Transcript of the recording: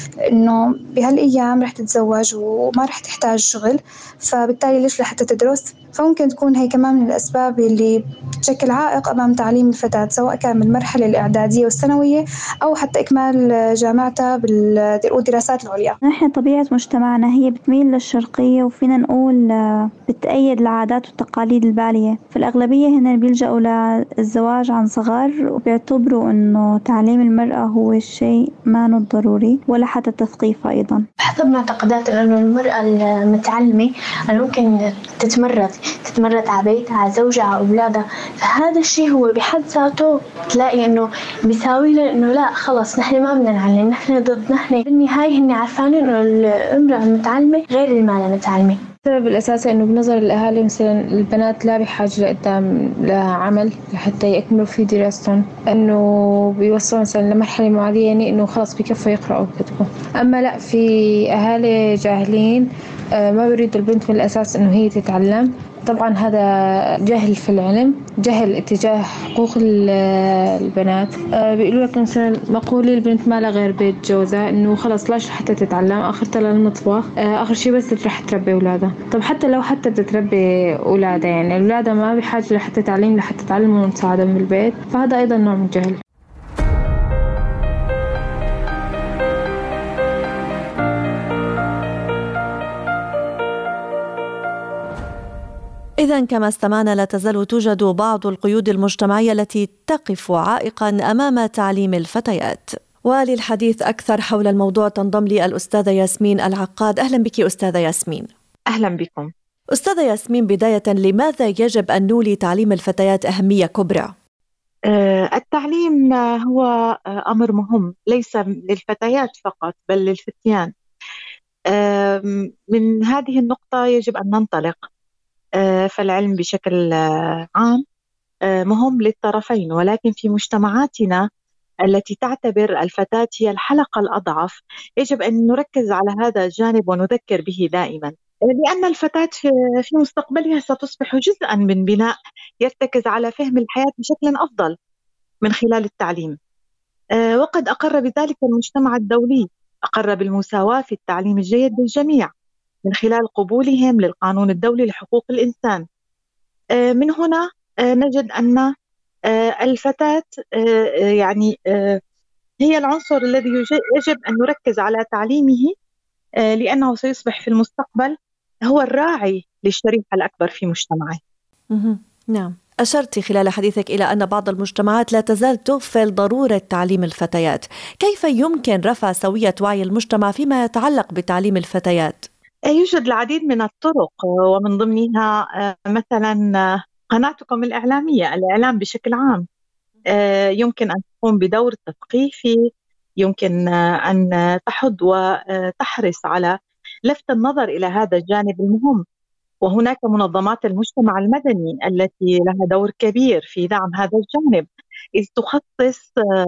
إنه بهالأيام رح تتزوج وما رح تحتاج شغل فبالتالي ليش لحتى تدرس؟ فممكن تكون هي كمان من الأسباب اللي بتشكل عائق أمام تعليم الفتاة سواء كان من المرحلة الإعدادية والثانوية أو حتى إكمال جامعتها بالدراسات العليا. نحن طبيعة مجتمعنا هي بتميل للشرقية وفينا نقول آه، بتأيد العادات والتقاليد البالية. فالأغلبية هنا بيلجأوا للزواج عن صغر وبيعتبروا إنه تعليم المرأة هو الشيء ما ضروري ولا حتى تثقيفها أيضا. حسب معتقدات إنه المرأة المتعلمة ممكن تتمرد تتمرد على بيتها على زوجها على أولادها. فهذا الشيء هو بحد ذاته تلاقي إنه بيساوي له إنه لا خلص نحن ما بدنا نعلم نحن ضد نحن بالنهاية هن عارفين إنه الامرأة المتعلمة غير المال المتعلمة. السبب الأساسي إنه بنظر الأهالي مثلا البنات لا بحاجة لقدام لعمل لحتى يكملوا في دراستهم إنه بيوصلوا مثلا لمرحلة معينة إنه خلاص بكفوا يقرأوا ويكتبوا أما لا في أهالي جاهلين آه، ما بيريدوا البنت من الأساس إنه هي تتعلم. طبعا هذا جهل في العلم جهل اتجاه حقوق البنات. آه، بيقولوا لك مثلا مقولة البنت ما لها غير بيت جوزها إنه خلص لاش حتى تتعلم اخرتها للمطبخ آه، آخر شي بس تروح تربي اولادها طب حتى لو حتى تتربي اولادها يعني اولادها ما بحاجة لحتى تعليم لحتى تعلمهم وتساعدهم بالبيت فهذا أيضا نوع من الجهل إذا كما استمعنا لا تزال توجد بعض القيود المجتمعية التي تقف عائقا أمام تعليم الفتيات. وللحديث أكثر حول الموضوع تنضم لي الأستاذة ياسمين العقاد. أهلا بك أستاذة ياسمين. أهلا بكم. أستاذة ياسمين بداية لماذا يجب أن نولي تعليم الفتيات أهمية كبرى؟ آه، التعليم هو أمر مهم ليس للفتيات فقط بل للفتيان. من هذه النقطة يجب أن ننطلق. فالعلم بشكل عام مهم للطرفين ولكن في مجتمعاتنا التي تعتبر الفتاة هي الحلقة الأضعف يجب أن نركز على هذا الجانب ونذكر به دائما. لأن الفتاة في مستقبلها ستصبح جزءا من بناء يرتكز على فهم الحياة بشكل أفضل من خلال التعليم. آه، وقد أقر بذلك المجتمع الدولي أقر بالمساواة في التعليم الجيد للجميع. من خلال قبولهم للقانون الدولي لحقوق الإنسان. آه، من هنا آه، نجد أن الفتاة يعني هي العنصر الذي يجب أن نركز على تعليمه لأنه سيصبح في المستقبل هو الراعي للشريحة الأكبر في مجتمعه. نعم. أشرت خلال حديثك إلى أن بعض المجتمعات لا تزال تغفل ضرورة تعليم الفتيات. كيف يمكن رفع سوية وعي المجتمع فيما يتعلق بتعليم الفتيات؟ يوجد العديد من الطرق ومن ضمنها آه، مثلا آه، قناتكم الإعلامية الإعلام بشكل عام. آه، يمكن أن تقوم بدور تثقيفي يمكن أن تحض وتحرص على لفت النظر إلى هذا الجانب المهم. وهناك منظمات المجتمع المدني التي لها دور كبير في دعم هذا الجانب إذ تخصص